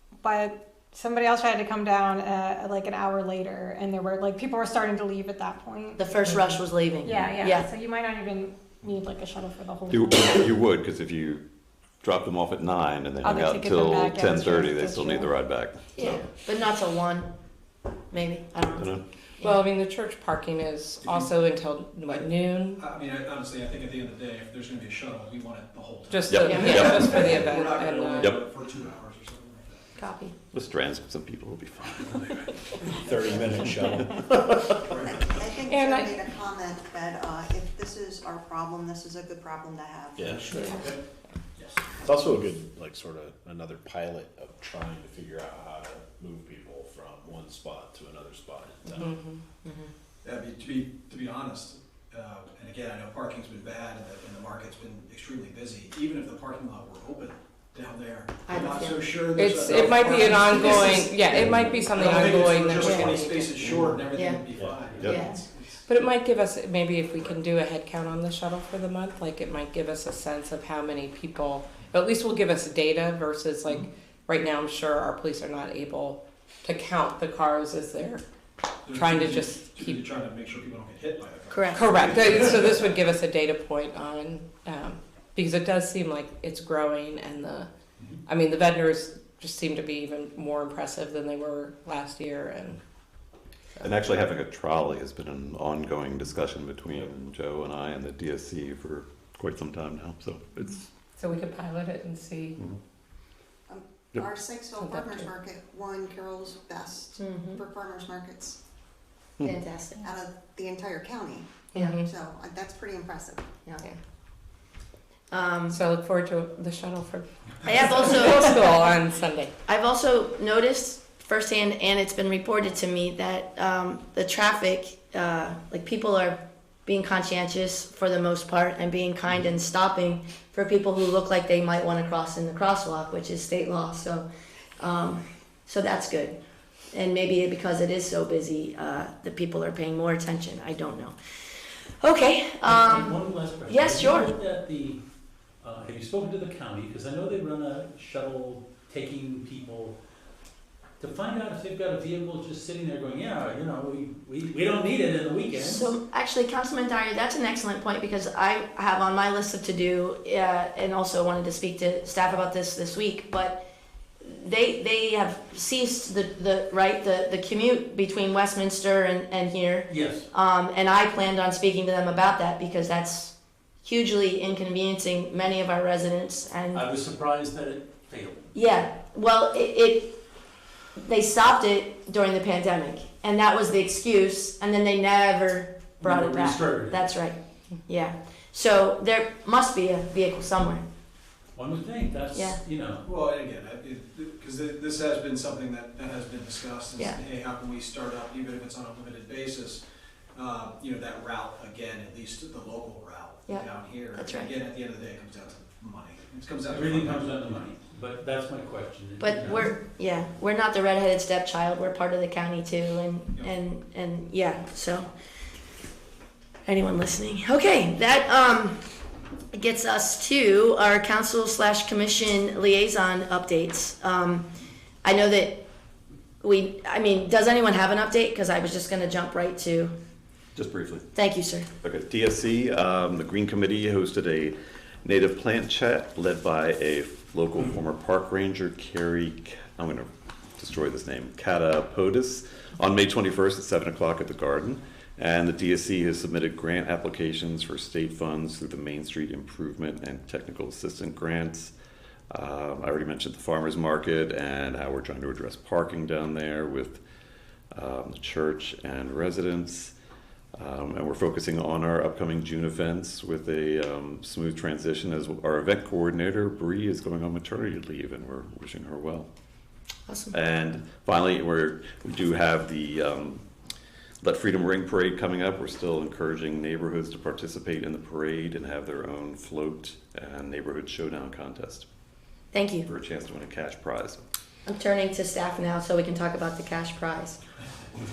but somebody else tried to come down uh, like an hour later, and there were like people were starting to leave at that point. The first rush was leaving. Yeah, yeah. Yeah. So you might not even need like a shuttle for the whole. You, thing. you would, because if you drop them off at nine and then Oh, hang they out could get them till back, yeah, ten that's true, thirty, they that's still true. need the ride back. Yeah, So, but not till one, maybe, I I don't know. don't know. Well, I mean, the church parking is also until what noon, I mean, I- honestly, I think at the end of the day, if there's gonna be a shuttle, we want it the whole time. just, Yep. the- Yep. yeah, just for the We're event. not gonna and, only uh, do it for two hours or something like that. Copy. Just transit some people will be fine. 30-minute shuttle. I think And I- Joe made a comment that uh, if this is our problem, this is a good problem to have. Yeah, sure. Yes. It's also a good, like, sort of another pilot of trying to figure out how to move people from one spot to another spot in town. mhm, mhm. I mean, to be, to be honest, uh, and again, I know parking's been bad and the, and the market's been extremely busy, even if the parking lot were open down there, I I'm not feel- so sure there's. It's, enough it might be an parking spaces. ongoing, yeah, it might be I something don't think ongoing it's that just twenty we're spaces short and everything Yeah. would be Yeah. fine. Yeah. Yeah. It's- it's- But it might give us, maybe if we can do a head count on the shuttle for the month, like it might give us a sense of how many people, at least will give us data versus like, Mm-hmm. right now, I'm sure our police are not able to count the cars as they're they're trying to busy- just they're keep- Trying to make sure people don't get hit by the car. Correct. Correct. So this would give us a data point on, um, because it does seem like it's growing and the, I mean, the vendors just seem to be even more impressive than they were last year and. And actually having a trolley has been an ongoing discussion between Joe and I and the DSC for quite some time now, so it's, So we could pilot it and see. Yep. Our Sykesville Put that Farmers too. Market won Carroll's best Mm-hmm. for farmers markets Fantastic. out of the entire county, Yeah. Mhm. so uh, that's pretty impressive. Um, So I look forward to the shuttle for I have also, middle school on Sunday. I've also noticed firsthand, and it's been reported to me, that, um, the traffic, uh, like, people are being conscientious for the most part and being kind and stopping for people who look like they might wanna cross in the crosswalk, which is state law, so, um, so that's good. And maybe because it is so busy, uh, the people are paying more attention, I don't know. Okay, um, One last question. yes, Have sure. you looked at the, uh, have you spoken to the county, because I know they run a shuttle taking people, to find out if they've got a vehicle just sitting there going, yeah, you know, we, we, we don't need it in the weekends. So actually, Councilman Dyer, that's an excellent point because I have on my list of to do, uh, and also wanted to speak to staff about this this week, but they, they have ceased the, the, right, the, the commute between Westminster and, and here. Yes, Um, and I planned on speaking to them about that because that's hugely inconveniencing many of our residents and. I was surprised that it failed. Yeah, well, it, it they stopped it during the pandemic, and that was the excuse, and then they never brought Never it back. restarted it. That's right. Yeah. So there must be a vehicle somewhere. One would think, Yeah. that's, you know, Well, and again, because this has been something that, that has been discussed, and, Yeah. hey, how can we start up, even if it's on a limited basis, uh, you know, that route, again, at least the local Yeah, route down here. that's right. Again, at the end of the day, it comes down to money. It comes down to. everything comes down to money, but that's my question. But we're yeah, we're not the redheaded stepchild. We're part of the county too, and Yeah. and and yeah. So anyone listening? Okay, that um gets us to our council slash commission liaison updates. Um, I know that we. I mean, does anyone have an update? Because I was just gonna jump right to. just briefly. Thank you, sir. Okay, DSC, um, the Green Committee hosted a native plant chat led by a local former park ranger, Carrie, K- I'm gonna destroy this name, Catapodis, on May twenty-first at seven o'clock at the Garden. And the DSC has submitted grant applications for state funds through the Main Street Improvement and Technical Assistance Grants. Um, I already mentioned the farmer's market and how we're trying to address parking down there with um, the church and residents. Um, and we're focusing on our upcoming June events with a um, smooth transition as our event coordinator, Bree, is going on maternity leave and we're wishing her well. Awesome. And finally, we're, we do have the um, Let Freedom Ring Parade coming up. We're still encouraging neighborhoods to participate in the parade and have their own float and neighborhood showdown contest Thank you. for a chance to win a cash prize. I'm turning to staff now, so we can talk about the cash prize.